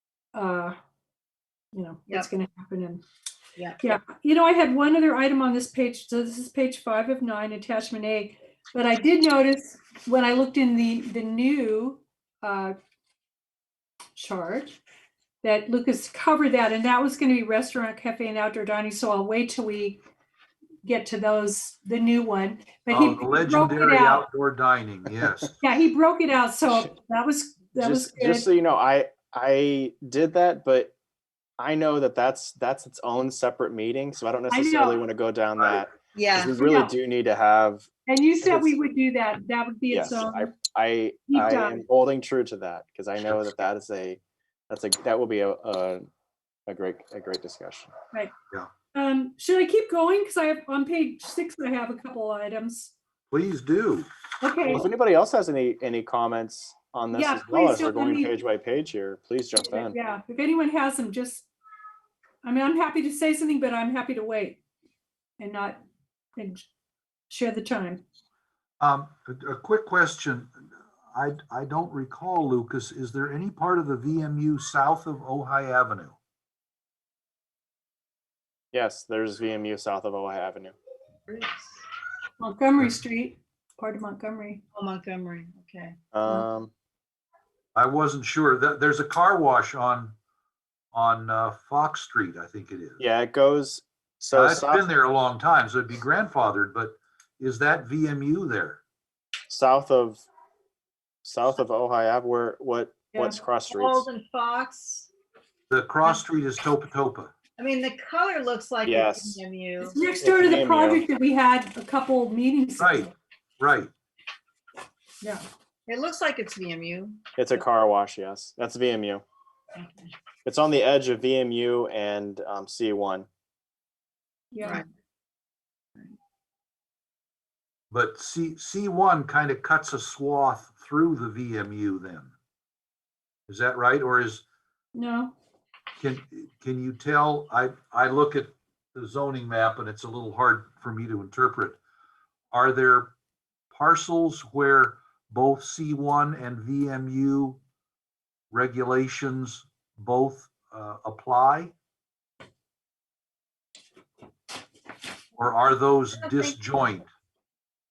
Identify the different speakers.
Speaker 1: uh, you know, what's going to happen and.
Speaker 2: Yeah.
Speaker 1: Yeah, you know, I had one other item on this page, so this is page five of nine, attachment A. But I did notice when I looked in the, the new, uh, chart that Lucas covered that and that was going to be restaurant, cafe and outdoor dining. So I'll wait till we get to those, the new one. But he
Speaker 3: Oh, the
Speaker 1: broke it
Speaker 3: legendary
Speaker 1: out.
Speaker 3: outdoor dining, yes.
Speaker 1: Yeah, he broke it out, so that was, that was
Speaker 4: just just
Speaker 1: good.
Speaker 4: so you know i i did that but i know that that's that's its own separate meeting so i don't
Speaker 1: I
Speaker 4: necessarily
Speaker 1: know.
Speaker 4: want to go down
Speaker 3: Right.
Speaker 4: that 'cause
Speaker 2: Yeah,
Speaker 4: we really
Speaker 1: know.
Speaker 4: do need to have
Speaker 1: And you said we would do that. That would be its
Speaker 4: yes i
Speaker 1: own.
Speaker 4: i,
Speaker 1: Deep
Speaker 4: I
Speaker 1: dive.
Speaker 4: am holding true to that because i know that that is a that's a that will be a, a a great a great discussion
Speaker 1: Um, should I keep going? Because I have, on page six, I have a couple items.
Speaker 3: Please do.
Speaker 1: Okay,
Speaker 4: if anybody else has any any comments on this
Speaker 1: Yeah,
Speaker 4: as well
Speaker 1: please
Speaker 4: as we're
Speaker 1: don't let
Speaker 4: going
Speaker 1: me-
Speaker 4: page by page here please jump in
Speaker 1: yeah, if anyone has them, just, I mean, I'm happy to say something, but I'm happy to wait and not, and share the time.
Speaker 3: Um, a, a quick question. I, I don't recall, Lucas, is there any part of the VMU south of Ojai Avenue?
Speaker 4: yes there's vmu south of ohio avenue
Speaker 1: Montgomery Street, part of Montgomery.
Speaker 2: Oh, Montgomery, okay.
Speaker 4: um
Speaker 3: I wasn't sure. There, there's a car wash on, on, uh, Fox Street, I think it is.
Speaker 4: yeah it goes so
Speaker 3: Now, It's
Speaker 4: south-
Speaker 3: been there a long time, so it'd be grandfathered, but is that VMU there?
Speaker 4: south of south of Ohio Ave, where what
Speaker 1: Yeah.
Speaker 4: what's cross streets?
Speaker 2: Old and Fox.
Speaker 3: The cross street is Topa Topa.
Speaker 2: I mean, the color looks like
Speaker 4: Yes.
Speaker 2: it's
Speaker 1: It's
Speaker 2: MU.
Speaker 1: next door to the
Speaker 4: Cameo.
Speaker 1: project that we had a couple meetings. ago.
Speaker 3: Right, right.
Speaker 1: Yeah,
Speaker 2: It looks like it's VMU.
Speaker 4: It's a car wash. Yes, that's VMU.
Speaker 2: Okay.
Speaker 4: It's on the edge of VMU and um, C1.
Speaker 1: yeah.
Speaker 2: Right.
Speaker 3: But C, C1 kind of cuts a swath through the VMU then. Is that right? Or is,
Speaker 1: No,
Speaker 3: can, can you tell, I, I look at the zoning map and it's a little hard for me to interpret. Are there parcels where both C1 and VMU regulations both uh, apply? Or are those
Speaker 2: I don't think so.
Speaker 3: disjoint?